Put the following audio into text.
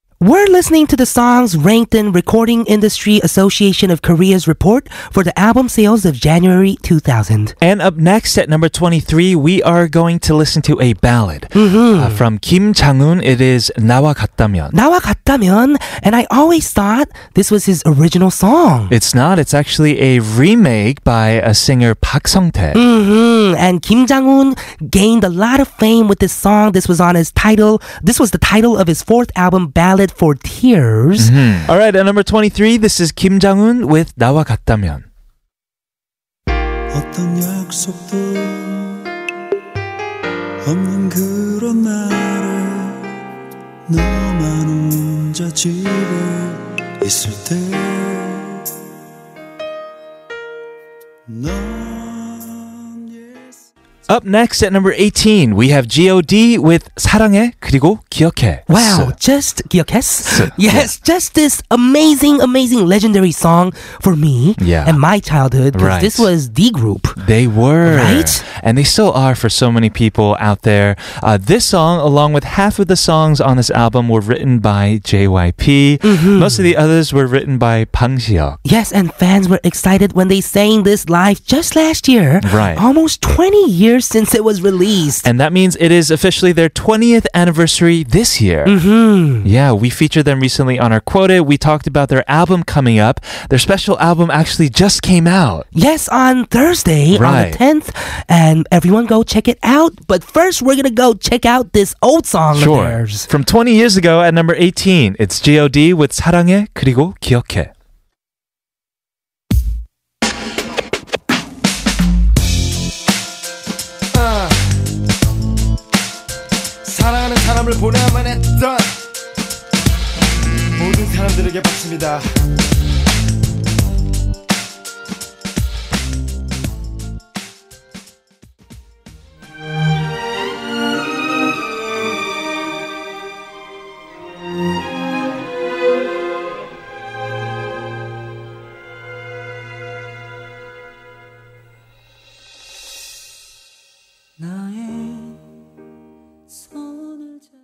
We're listening to the songs ranked in Recording Industry Association of Korea's report for the album sales of January 2000. And up next at number 23, we are going to listen to a ballad uh, Mm-hmm. from Kim Chang-un. It is 나와 같다면. 나와 같다면, and I always thought this was his original song. It's not. It's actually a remake by a singer Park Sung-tae. Mm, and Kim Jong Un gained a lot of fame with this song. This was on his title. This was the title of his fourth album, Ballad for Tears. All right, at number 23, this is Kim Jong-un with 나와 같다면. 어떤 약속도 없는 그런 날에 너만 혼자 집에 있을 때넌 yes Up next at number 18, we have G.O.D. with 사랑해 그리고 기억해. Wow, just 기억했어? Yes, just this amazing, amazing legendary song for me Yeah. and my childhood. 'cause Right. This was the group. They were. Right? And they still are for so many people out there. Uh, this song, along with half of the songs on this album, were written by JYP. Mm-hmm. Most of the others were written by Bang Siok. Yes, and fans were excited when they sang this live just last year. Right. Almost 20 years years since it was released. And that means it is officially their 20th anniversary this year. Mm. Mm-hmm. Yeah, we featured them recently on our quota. We talked about their album coming up. Their special album actually just came out. Yes, on Thursday, on Right. the 10th. And everyone go check it out. But first, we're going to go check out this old song of theirs. From 20 years ago at number 18, it's G.O.D. with 사랑해 그리고 기억해. 사랑하는 사람을 보내야만 했던 모든 사람들에게 바칩니다.